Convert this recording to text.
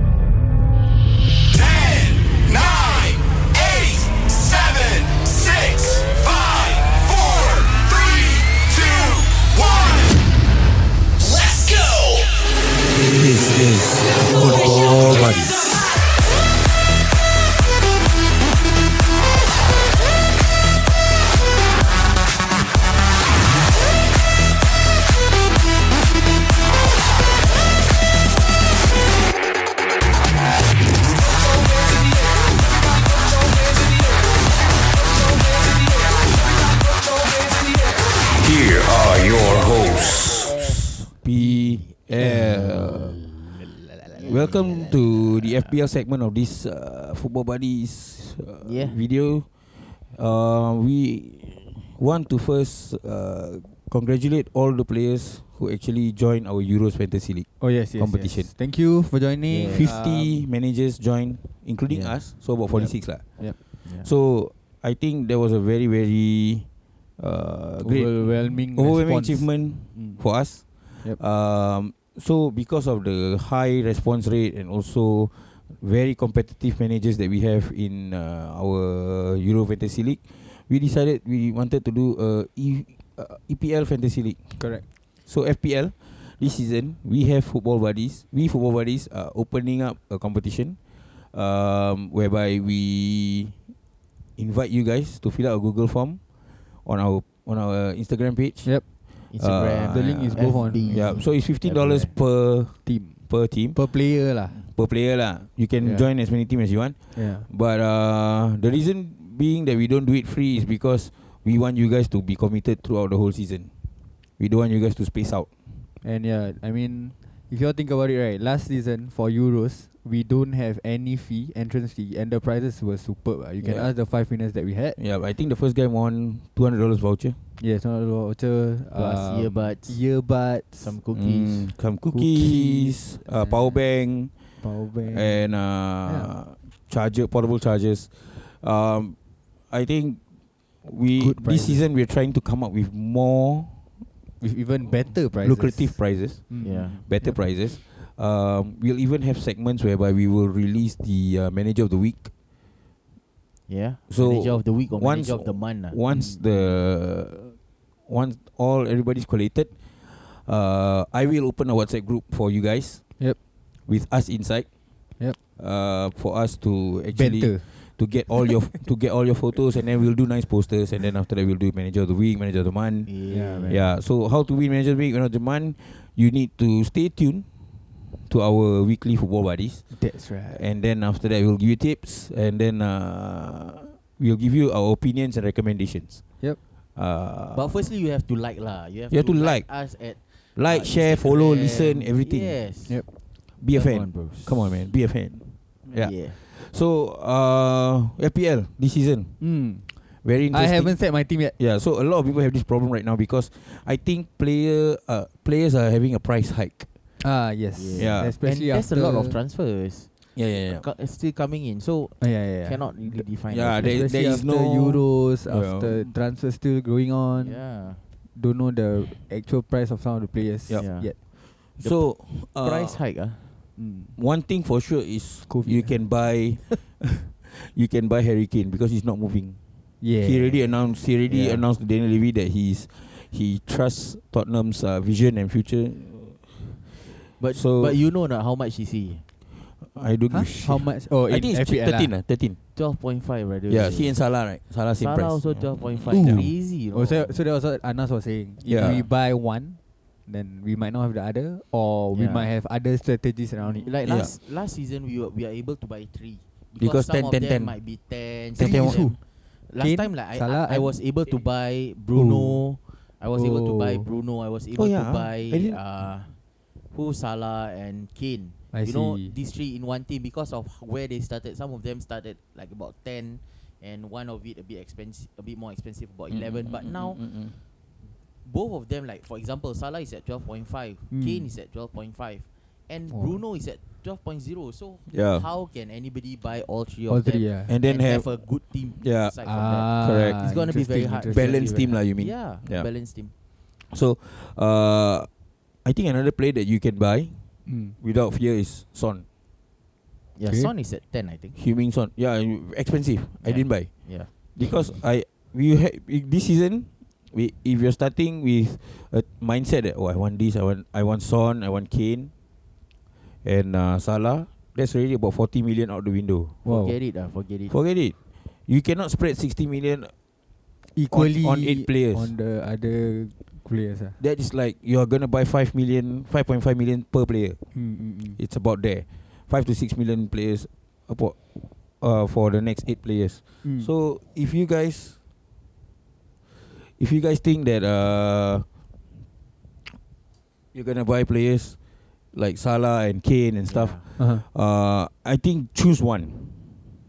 10, 9, 8, 7, 6, 5, 4, 3, 2, 1. Let's go! This is Football Buddies. Here are your hosts. FPL. Welcome to the FPL segment of this uh, Football Buddies uh, Yeah. video. Uh, we want to first uh, congratulate all the players who actually joined our Euros Fantasy League. Oh yes, yes competition. Yes. Thank you for joining. 50 managers joined, including yeah. us, so about 46 lah. Um, yep. So I think there was a very, very uh, great Overwhelming. overwhelming response. achievement Mm. for us. Yep. Um, so because of the high response rate and also very competitive managers that we have in uh, our Euro Fantasy League, we decided we wanted to do a e, uh, EPL Fantasy League. Correct. So FPL this season we have football buddies. We football buddies are opening up a competition um, whereby we invite you guys to fill out a Google form on our on our Instagram page. Yep. Instagram, Ah, Uh, the link is both on- FB. Yeah, so it's fifteen dollars per Team per team per player lah. per player lah. You can Yeah. join as many team as you want. Yeah. But uh, the reason being that we don't do it free is because we want you guys to be committed throughout the whole season. We don't want you guys to space out. And yeah, I mean, if you all think about it, right? Last season for Euros, we don't have any fee, entrance fee, and the prizes were superb. ah. You can Yeah. ask the five winners that we had. Yeah, but I think the first guy won two hundred dollars voucher. Yes, not a voucher. Plus um, earbuds. Earbuds. Some uh, cookies. Mm, some cookies, Cookies. uh, power bank, power bank. and uh, charger, portable chargers. Um, I think we Good prices. this season we're trying to come up with more with even better prizes. lucrative prices, Mm. Yeah. better Yeah. prices. Um, we'll even have segments whereby we will release the uh, manager of the week. Yeah. So, manager of the week or once- manager of the month. ah. Once the once all everybody's collated, uh, I will open a WhatsApp group for you guys. Yep. With us inside. Yep. Uh, for us to actually Better. to get all your to get all your photos and then we'll do nice posters and then after that we'll do manager of the week, manager of the month. Yeah, man. Yeah. So how to win manager of the week, manager of the month? You need to stay tuned to our weekly football buddies, That's right. and then after that we'll give you tips, and then uh, we'll give you our opinions and recommendations. Yep. Uh, But firstly, you have to like lah. You have, You have to us at like, uh, share, follow, Instagram. listen, everything. Yes. Yep. Be a Come fan. on, bros. Come on, man. Be a fan. Yeah. yeah. So uh, FPL this season Mm. I very interesting. haven't set my team yet. Yeah, so a lot of people have this problem right now because I think player uh, players are having a price hike. Ah yes. Yeah. Yeah. Especially and there's after a lot of transfers Yeah, yeah, co- still coming in, so Ah, yeah, yeah, yeah. cannot really define. Yeah, what there- it Especially there is after no- Euros, Yeah. after transfer still going on. Yeah. Don't know the actual price of some of the players Yup. Yeah. yet. So uh, Price hike eh? ah. Mm. One thing for sure is Covid. you can buy you can buy Harry Kane because he's not moving. Yeah. He already announced he already Yeah. announced to Daniel Levy that he's he trusts Tottenham's uh, vision and future. But So- but you know now how much is he? I don't Huh? give a shit. How much? Oh, I in think it's FPL thirteen, lah? uh, thirteen. Twelve point five rather. Yeah, he and Salah right. Salah same Salah price. also twelve point five. Ooh. Easy. You know. Oh, so, so that was what Anas was saying. Yeah. If we buy one, then we might not have the other, or we Yeah. might have other strategies around it. like Yeah. last last season we were, we are able to buy three Because because, some 10, of 10, them 10. might be ten. 10, some of 10. them- Last Kane, time like I, Salah, I, I and- was able to buy Bruno. I was able to buy Oh. Bruno. I was able yeah, to ah. buy I didn't- uh, who Salah and Kane. I you know see. these three in one team because of where they started. Some of them started like about ten, and one of it a bit expensive, a bit more expensive, Mm, about eleven. But now both of them, like for example, Salah is at twelve point five, Mm. Kane is at twelve point five, and Oh. Bruno is at twelve point zero. So Yeah. how can anybody buy all three All of three, them yeah. And then have, a good team? Yeah. aside from that? Ah, Correct. It's gonna be interesting, very hard. interesting. balanced team lah you mean. yeah, Yeah. balanced team. So uh, I think another player that you can buy Mm. without fear is Son. Yeah, Okay. Son is at 10, I think. Heung-min Son. Yeah, you- expensive. I Yeah. didn't buy Yeah. because I we ha- we- this season we if you're starting with a mindset that oh I want this I want I want Son I want Kane and uh, Salah that's already about 40 million out the window. Wow. Forget it, uh, forget it. Forget it. You cannot spread 60 million. Equally on eight players. on the other players. Ah. That is like you are gonna buy 5 million, 5.5 million per player. Mm, mm, mm. It's about there. 5 to 6 million players about, uh, for the next 8 players. Mm. So if you guys if you guys think that uh you're gonna buy players like Salah and Kane and stuff, uh-huh. uh I think choose one.